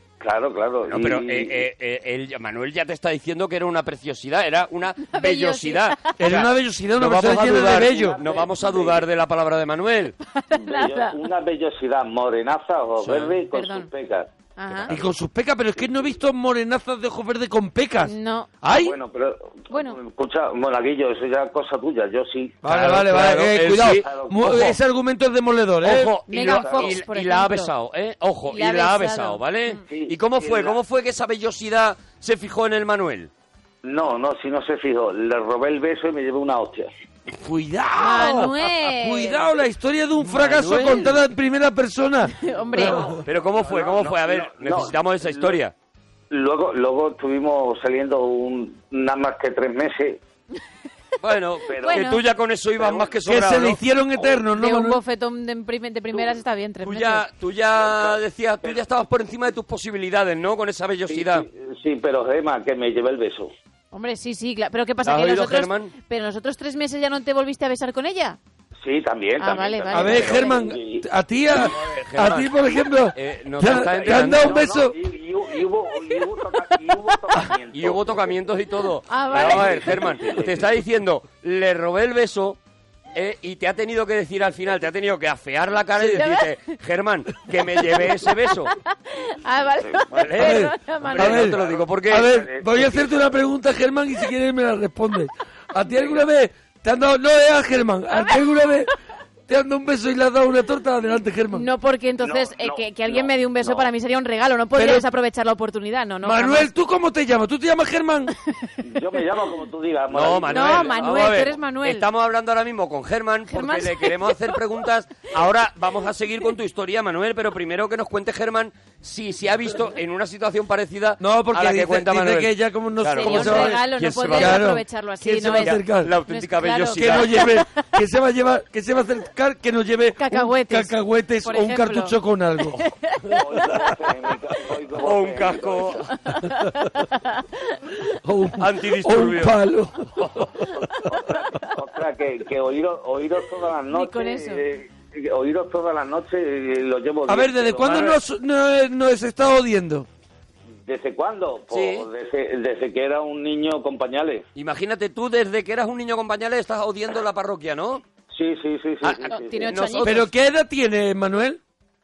Claro, claro. No, pero y- eh, eh, eh, él- Manuel ya te está diciendo que era una preciosidad, era una vellosidad. vellosidad. Era una vellosidad, una persona llena de vello. No vamos a dudar de la palabra de Manuel. Bello- una vellosidad morenaza o verde con Perdón. sus pecas. Ajá. Y con sus pecas, pero es que no he visto morenazas de ojos verdes con pecas. No. ¡Ay! Bueno, pero. Bueno. Escucha, monaguillo, eso ya es cosa tuya, yo sí. vale, claro, vale, vale, claro, eh, él cuidado. sí. Mu- Ojo. Ese argumento es demoledor, ¿eh? Ojo, y, Megan la- Fox, y- por y la ha ejemplo. besado, ¿eh? Ojo, Y y la ha la ha besado, besado. Mm. ¿vale? Sí, ¿Y cómo y fue? la- ¿Cómo fue que esa vellosidad se fijó en el Manuel? No, no, si no se fijó, le robé el beso y me llevé una hostia. ¡Cuidado! Manuel. ¡Cuidado! La historia de un fracaso Manuel. contada en primera persona. Hombre. Pero ¿cómo fue? no, ¿Cómo no, fue? A ver, no, necesitamos no. esa historia. Luego, luego estuvimos saliendo un, nada más que tres meses. Bueno, pero que Bueno. tú ya con eso ibas más que Que sobrado, se le ¿no? hicieron eternos, ¿no, de un Manuel? bofetón de, prim- de primeras está bien, tres Tú meses. ya, tú ya decías, tú ya estabas por encima de tus posibilidades, ¿no? Con esa Sí, vellosidad. sí, sí, pero Gemma, que me llevé el beso. Hombre, sí, sí, claro. Pero ¿qué pasa? ¿La has Que oído, nosotros, Germán? pero nosotros tres meses ya no te volviste a besar con ella. Sí, también, Ah, también, vale, también. A ver, Pero- Germán, y- a ti, a, Germán. a ti, por ejemplo, Eh, no te, te han- está te han enterando. dado no, un no, beso. y, y hu- y hubo, y hubo toca- y hubo tocamiento. Y hubo tocamientos y todo. Ah, Pero vale. Vamos a ver, Germán, te está diciendo, le robé el beso eh, y te ha tenido que decir al final, te ha tenido que afear la cara y decirte, Germán, que me llevé ese beso. Ah, vale. Vale. Perdona, Hombre, Manuel. no te lo digo porque... A ver, voy a hacerte una pregunta, Germán, y si eh, quieres me la respondes. ¿A ti alguna vez te han dado... No, es a Germán. ¿A ti alguna vez te han dado un beso y le has dado una torta, adelante, Germán. No, porque entonces No, eh, no, que, que alguien no, me dé un beso no. para mí sería un regalo. No podría Pero- desaprovechar la oportunidad, no, no. Manuel, ¿tú cómo te llamas? ¿Tú te llamas Germán? Yo me llamo como tú digas. No, Moradito. jamás. Manuel. No, Vamos Manuel, a tú ver, eres Manuel. Estamos hablando ahora mismo con Germán Germán. porque le queremos hacer preguntas. Ahora vamos a seguir con tu historia, Manuel, pero primero que nos cuente Germán si se ha visto en una situación parecida No, a porque la que dice, cuenta dice Manuel. que ya como no Claro, Sería cómo un se va a- regalo, ¿quién no se va a- podría Claro. aprovecharlo así. ¿Quién se no va a es- acercar? La auténtica No es- claro. que vellosidad. no lleve, que se va a llevar, que se va a acercar, que no lleve un Cacahuetes, cacahuetes por o un ejemplo. cartucho con algo. O un casco o un, Antidisturbio. o un palo. Ostras, que, que oíros, oíros todas las noches. con eso. eh, oíros todas las noches eh, lo llevo. A bien, ver, ¿desde pero cuándo madre- nos, no- eh, nos está odiando? ¿Desde cuándo? Sí. Pues desde, desde que era un niño con pañales. Imagínate tú, desde que eras un niño con pañales estás odiando la parroquia, ¿no? Sí, sí, sí, sí. Ah, sí, ah, sí, tiene sí. ocho Nosotros- añitos. ¿Pero qué edad tiene, Manuel?